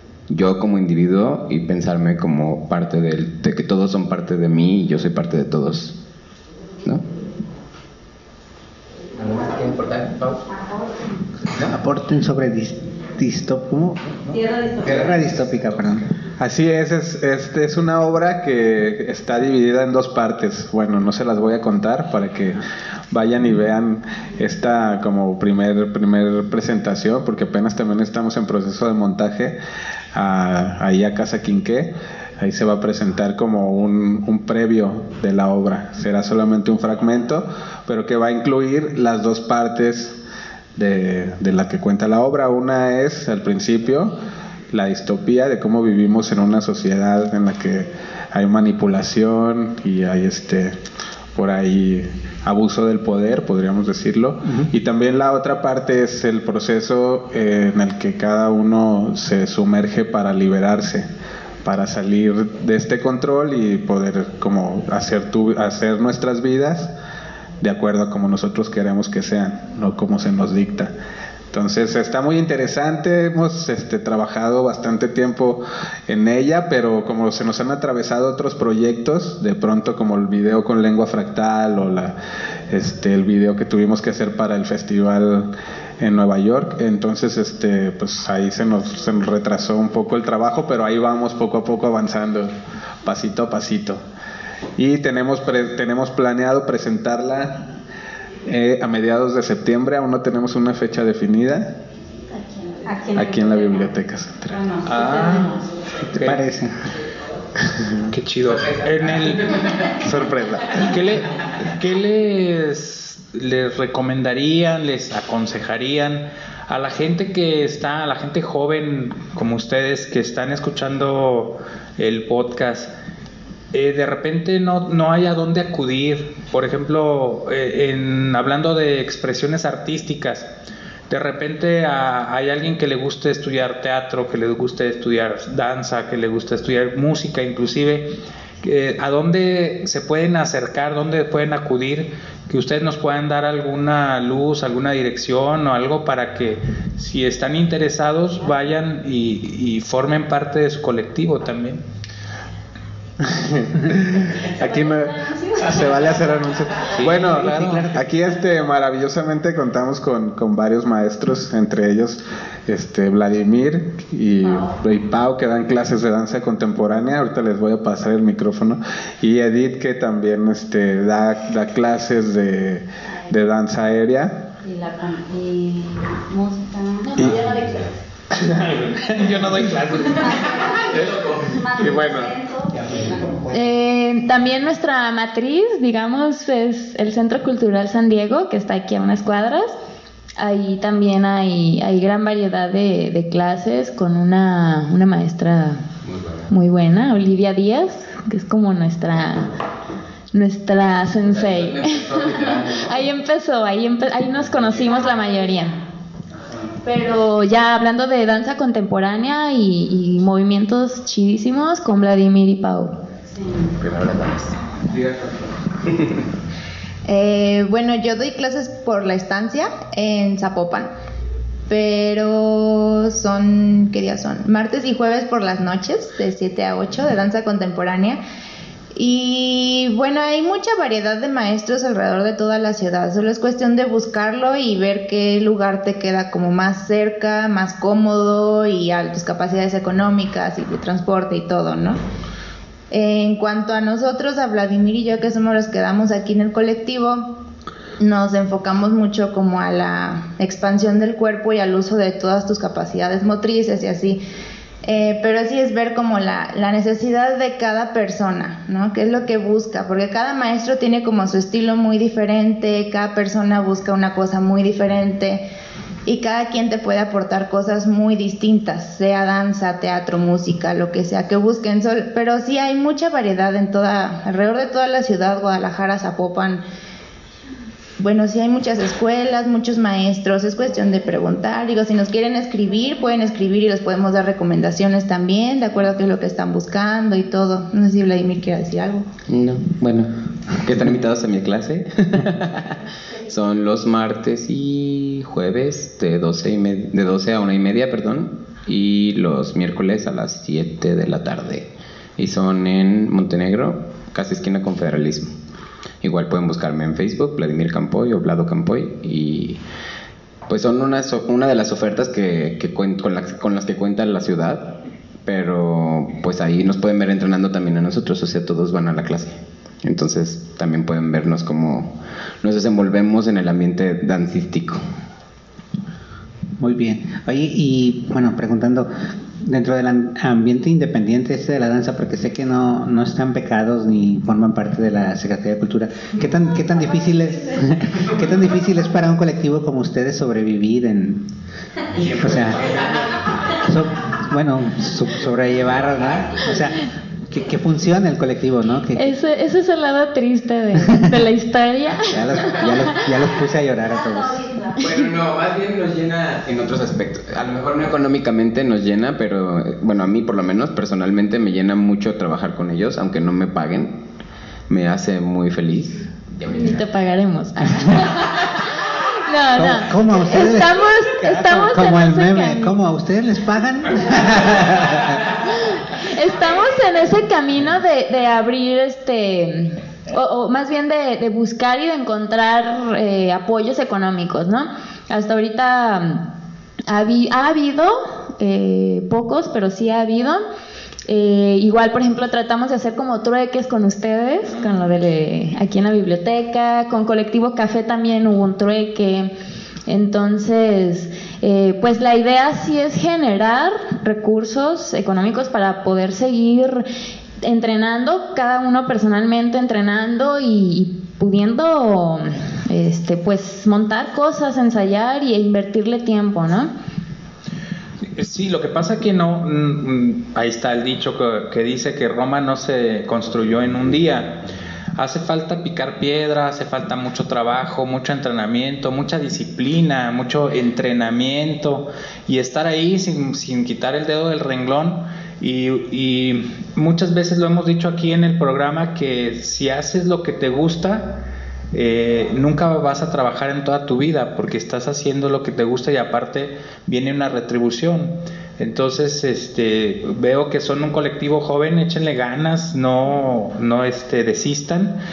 yo como individuo y pensarme como parte del, de que todos son parte de mí y yo soy parte de todos, ¿no? ¿Algo más que aportar, Pau? Aporten sobre distópico. Tierra distópica, perdón. Así es, es, es, una obra que está dividida en dos partes. Bueno, no se las voy a contar para que vayan y vean esta como primer, primer presentación, porque apenas también estamos en proceso de montaje ahí a Casa Quinqué. Ahí se va a presentar como un, un previo de la obra. Será solamente un fragmento, pero que va a incluir las dos partes de, de la que cuenta la obra. Una es al principio la distopía de cómo vivimos en una sociedad en la que hay manipulación y hay este por ahí abuso del poder, podríamos decirlo. Y también la otra parte es el proceso eh, en el que cada uno se sumerge para liberarse, para salir de este control y poder como hacer, tu, hacer nuestras vidas de acuerdo a como nosotros queremos que sean, no como se nos dicta. Entonces está muy interesante, hemos este, trabajado bastante tiempo en ella, pero como se nos han atravesado otros proyectos, de pronto como el video con lengua fractal o la, este, el video que tuvimos que hacer para el festival en Nueva York, entonces este, pues ahí se nos, se nos retrasó un poco el trabajo, pero ahí vamos poco a poco avanzando, pasito a pasito. Y tenemos, tenemos planeado presentarla eh, a mediados de septiembre, aún no tenemos una fecha definida. Aquí en, la biblioteca central. Ah, ¿qué te parece? Qué chido. En el sorpresa. ¿Qué, le, qué les, les recomendarían, les aconsejarían a la gente que está, a la gente joven como ustedes que están escuchando el podcast? Eh, de repente no, no hay a dónde acudir. Por ejemplo, eh, en, hablando de expresiones artísticas, de repente hay alguien que le guste estudiar teatro, que le guste estudiar danza, que le guste estudiar música inclusive, ¿a dónde se pueden acercar, dónde pueden acudir que ustedes nos puedan dar alguna luz, alguna dirección o algo para que si están interesados vayan y, formen parte de su colectivo también. aquí me, se vale hacer anuncios. bueno, aquí este maravillosamente contamos con, con, varios maestros, entre ellos este Vladimir y, y, Pau que dan clases de danza contemporánea. Ahorita les voy a pasar el micrófono y Edith que también este da, da clases de, de danza aérea. Y, la, y música. yo no doy clases. y bueno. Eh, también nuestra matriz, digamos, es el Centro Cultural San Diego, que está aquí a unas cuadras. Ahí también hay, hay gran variedad de, clases con una, una maestra muy buena, Olivia Díaz, que es como nuestra nuestra sensei. ahí empezó, ahí, ahí nos conocimos la mayoría. Pero ya hablando de danza contemporánea y, movimientos chidísimos con Vladimir y Pau. Primero las damas. Eh, bueno, yo doy clases por la estancia en Zapopan, pero son, ¿qué días son? Martes y jueves por las noches, de 7 a 8, de danza contemporánea. Y bueno, hay mucha variedad de maestros alrededor de toda la ciudad. Solo es cuestión de buscarlo y ver qué lugar te queda como más cerca, más cómodo y a tus capacidades económicas y de transporte y todo, ¿no? En cuanto a nosotros, a Vladimir y yo, que somos los que damos aquí en el colectivo, nos enfocamos mucho como a la expansión del cuerpo y al uso de todas tus capacidades motrices y así. Eh, pero sí es ver como la, la, necesidad de cada persona, ¿no? ¿Qué es lo que busca? Porque cada maestro tiene como su estilo muy diferente, cada persona busca una cosa muy diferente y cada quien te puede aportar cosas muy distintas, sea danza, teatro, música, lo que sea que busquen. Pero sí hay mucha variedad en toda, alrededor de toda la ciudad, Guadalajara, Zapopan, bueno, sí hay muchas escuelas, muchos maestros, es cuestión de preguntar. Digo, si nos quieren escribir, pueden escribir y les podemos dar recomendaciones también, de acuerdo a qué es lo que están buscando y todo. No sé si Vladimir quiere decir algo. No, bueno, que están invitados a mi clase. Son los martes y jueves de 12, y de 12 a una y media, perdón, y los miércoles a las 7 de la tarde. Y son en Montenegro, casi esquina con Federalismo. Igual pueden buscarme en Facebook, Vladimir Campoy o Vlado Campoy, y pues son una, una de las ofertas que, que con, las, con las que cuenta la ciudad, pero pues ahí nos pueden ver entrenando también a nosotros, o sea, todos van a la clase. Entonces también pueden vernos cómo nos desenvolvemos en el ambiente dancístico. Muy bien. Oye, y bueno, preguntando, dentro del ambiente independiente este de la danza, porque sé que no, no están pecados ni forman parte de la Secretaría de Cultura, ¿qué tan, qué tan difícil es, qué tan difícil es para un colectivo como ustedes sobrevivir en, o sea, bueno, sobrellevar, ¿verdad? O sea, que, que, funcione el colectivo, ¿no? Que, ese, ese, es el lado triste de, de la historia. ya, los, ya, los, ya, los, puse a llorar a todos. Bueno, no, más bien nos llena en otros aspectos. A lo mejor no económicamente nos llena, pero bueno, a mí por lo menos personalmente me llena mucho trabajar con ellos, aunque no me paguen. Me hace muy feliz. Y te pagaremos. No, no. ¿Cómo a ustedes? Estamos, estamos como el meme, ¿cómo a ustedes les pagan? Estamos en ese camino de, de abrir este o, más bien de, buscar y de encontrar eh, apoyos económicos, ¿no? Hasta ahorita mm, ha, habido eh, pocos, pero sí ha habido. Eh, igual, por ejemplo, tratamos de hacer como trueques con ustedes, con lo de aquí en la biblioteca, con Colectivo Café también hubo un trueque. Entonces, pues la idea sí es generar recursos económicos para poder seguir entrenando, cada uno personalmente entrenando y, pudiendo este pues montar cosas, ensayar y invertirle tiempo, ¿no? Sí, lo que pasa que no, mm, ahí está el dicho que, dice que Roma no se construyó en un día. Hace falta picar piedra, hace falta mucho trabajo, mucho entrenamiento, mucha disciplina, mucho entrenamiento y estar ahí sin, sin quitar el dedo del renglón y, muchas veces lo hemos dicho aquí en el programa que si haces lo que te gusta, eh, nunca vas a trabajar en toda tu vida porque estás haciendo lo que te gusta y aparte viene una retribución. Entonces, este, veo que son un colectivo joven, échenle ganas, no, no este, desistan